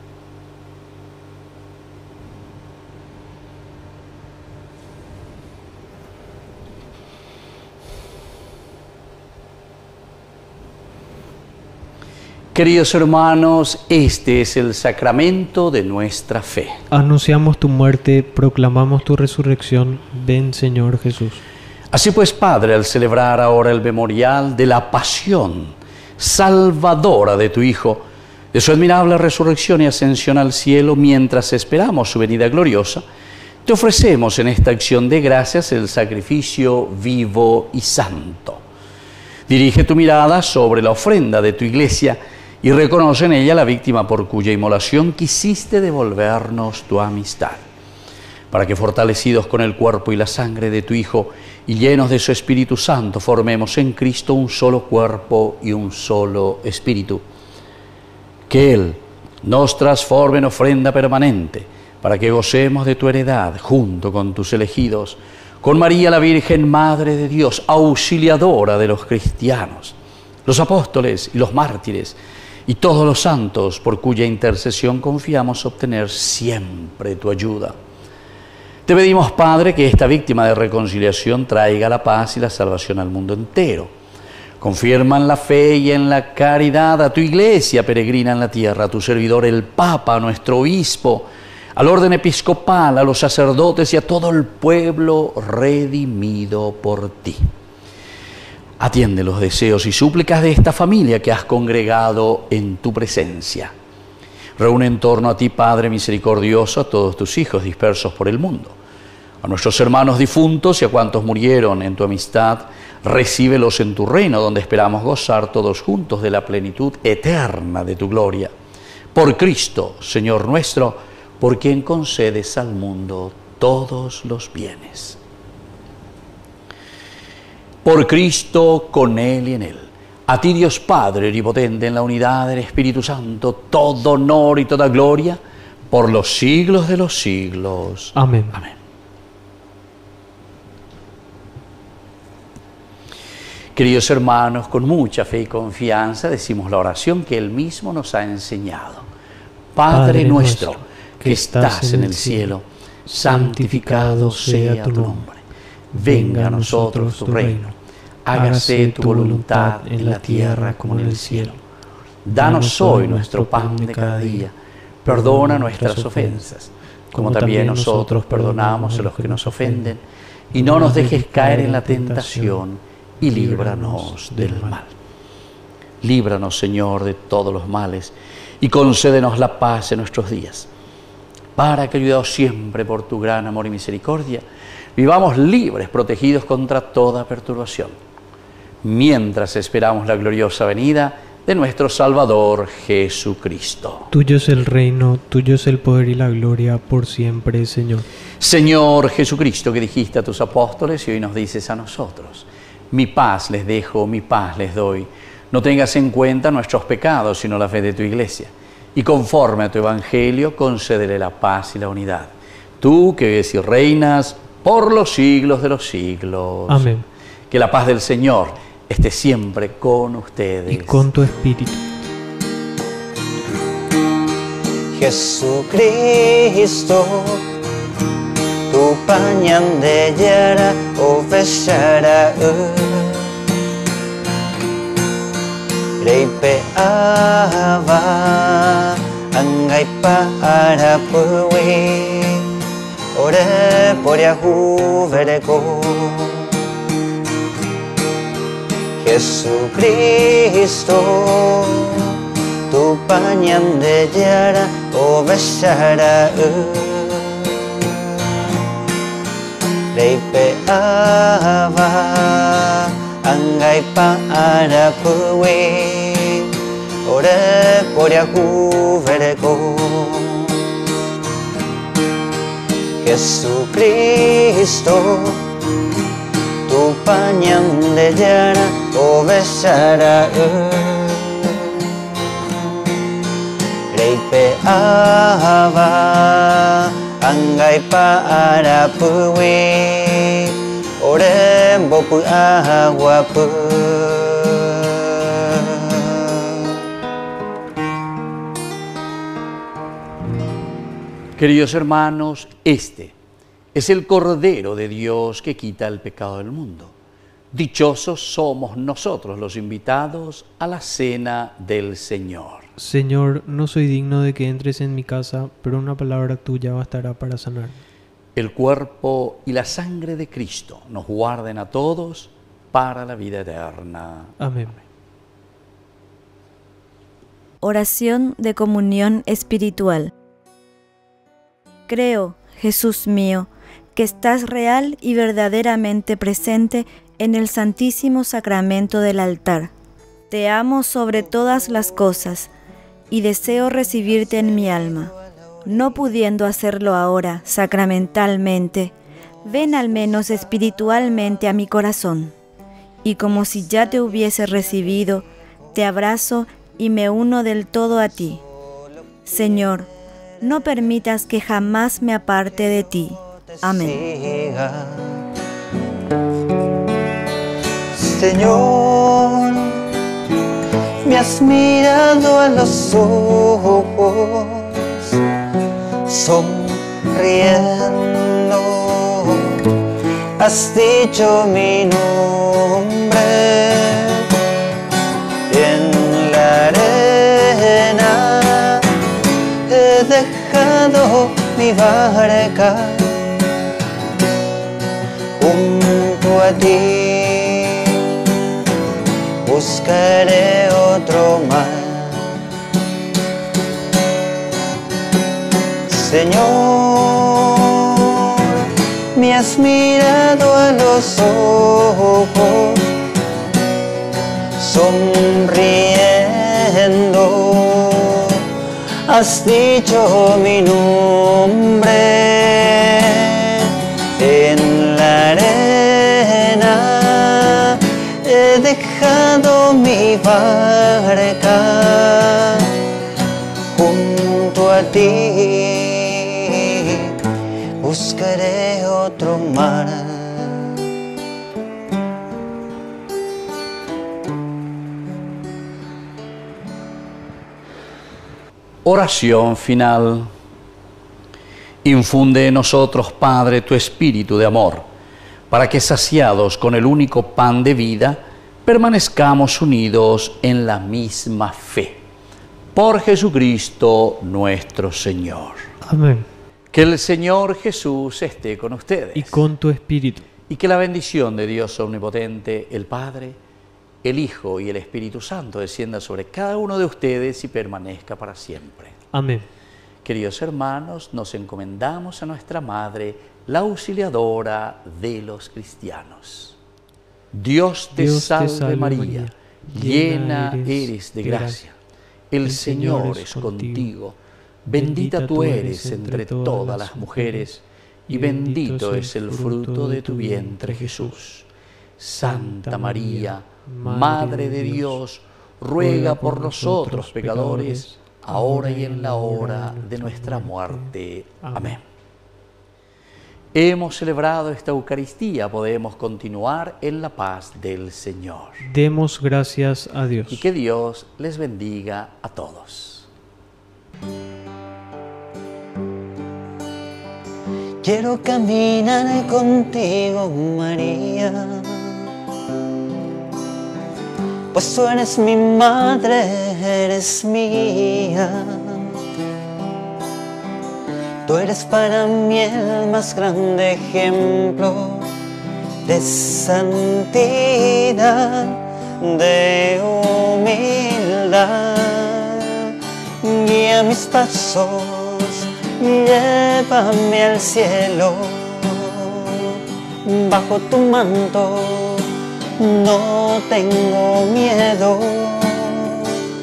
Queridos hermanos, este es el sacramento de nuestra fe. Anunciamos tu muerte, proclamamos tu resurrección. Ven, Señor Jesús. Así pues, Padre, al celebrar ahora el memorial de la pasión salvadora de tu Hijo, de su admirable resurrección y ascensión al cielo, mientras esperamos su venida gloriosa, te ofrecemos en esta acción de gracias el sacrificio vivo y santo. Dirige tu mirada sobre la ofrenda de tu iglesia y reconoce en ella la víctima por cuya inmolación quisiste devolvernos tu amistad, para que fortalecidos con el cuerpo y la sangre de tu Hijo y llenos de su Espíritu Santo, formemos en Cristo un solo cuerpo y un solo Espíritu. Que Él nos transforme en ofrenda permanente, para que gocemos de tu heredad junto con tus elegidos, con María la Virgen, Madre de Dios, auxiliadora de los cristianos, los apóstoles y los mártires, y todos los santos por cuya intercesión confiamos obtener siempre tu ayuda. Te pedimos, Padre, que esta víctima de reconciliación traiga la paz y la salvación al mundo entero. Confirma en la fe y en la caridad a tu iglesia peregrina en la tierra, a tu servidor el Papa, a nuestro obispo, al orden episcopal, a los sacerdotes y a todo el pueblo redimido por ti. Atiende los deseos y súplicas de esta familia que has congregado en tu presencia. Reúne en torno a ti, Padre misericordioso, a todos tus hijos dispersos por el mundo. A nuestros hermanos difuntos y a cuantos murieron en tu amistad, recíbelos en tu reino, donde esperamos gozar todos juntos de la plenitud eterna de tu gloria. Por Cristo, Señor nuestro, por quien concedes al mundo todos los bienes. Por Cristo, con Él y en Él. A ti Dios Padre omnipotente en la unidad del Espíritu Santo, todo honor y toda gloria por los siglos de los siglos. Amén. Amén. Queridos hermanos, con mucha fe y confianza decimos la oración que Él mismo nos ha enseñado. Padre, Padre nuestro, nuestro, que estás en el cielo, santificado sea tu nombre. Venga a nosotros tu reino. Hágase tu voluntad en la tierra como en el cielo. Danos hoy nuestro pan de cada día. Perdona nuestras ofensas, como también nosotros perdonamos a los que nos ofenden. Y no nos dejes caer en la tentación y líbranos del mal. Líbranos, Señor, de todos los males y concédenos la paz en nuestros días, para que, ayudados siempre por tu gran amor y misericordia, vivamos libres, protegidos contra toda perturbación, mientras esperamos la gloriosa venida de nuestro Salvador Jesucristo. Tuyo es el reino, tuyo es el poder y la gloria por siempre, Señor. Señor Jesucristo, que dijiste a tus apóstoles y hoy nos dices a nosotros, mi paz les dejo, mi paz les doy. No tengas en cuenta nuestros pecados, sino la fe de tu iglesia. Y conforme a tu evangelio, concédele la paz y la unidad. Tú que vives y reinas por los siglos de los siglos. Amén. Que la paz del Señor esté siempre con ustedes. Y con tu espíritu. Jesucristo, tu pañandellera o besara Reipe ava angai para puwi ore poria huvereko Jesucristo tu pañandellera o besara Reipe ava angai para puwi ore poria huvereko Jesucristo tu pañandellera o besara Reipe ava angai para puwi ore bopu agua pu Queridos hermanos, este es el Cordero de Dios que quita el pecado del mundo. Dichosos somos nosotros los invitados a la cena del Señor. Señor, no soy digno de que entres en mi casa, pero una palabra tuya bastará para sanar. El cuerpo y la sangre de Cristo nos guarden a todos para la vida eterna. Amén. Oración de comunión espiritual. Creo, Jesús mío, que estás real y verdaderamente presente en el Santísimo Sacramento del altar. Te amo sobre todas las cosas y deseo recibirte en mi alma. No pudiendo hacerlo ahora sacramentalmente, ven al menos espiritualmente a mi corazón. Y como si ya te hubiese recibido, te abrazo y me uno del todo a ti. Señor, no permitas que jamás me aparte de ti. Amén. Señor, me has mirado a los ojos, sonriendo. Has dicho mi nombre en la arena. He dejado mi barca a ti. Buscaré otro mar Señor, me has mirado a los ojos, sonriendo, has dicho mi nombre Oración final. Infunde en nosotros, Padre, tu espíritu de amor, para que saciados con el único pan de vida, permanezcamos unidos en la misma fe. Por Jesucristo nuestro Señor. Amén. Que el Señor Jesús esté con ustedes. Y con tu espíritu. Y que la bendición de Dios Omnipotente, el Padre, el Hijo y el Espíritu Santo descienda sobre cada uno de ustedes y permanezca para siempre. Amén. Queridos hermanos, nos encomendamos a nuestra Madre, la auxiliadora de los cristianos. Dios te, Dios te salve, María, María, llena llena eres, de gracia. El, El Señor, Señor es es contigo. contigo. Bendita tú eres entre todas las mujeres, y bendito es el fruto de tu vientre Jesús. Santa María, Madre de Dios, ruega por nosotros pecadores, ahora y en la hora de nuestra muerte. Amén. Hemos celebrado esta Eucaristía, podemos continuar en la paz del Señor. Demos gracias a Dios. Y que Dios les bendiga a todos. Quiero caminar contigo, María. Pues tú eres mi madre, eres mía. Tú eres para mí el más grande ejemplo de santidad, de humildad. Guía mis pasos llévame al cielo, bajo tu manto no tengo miedo,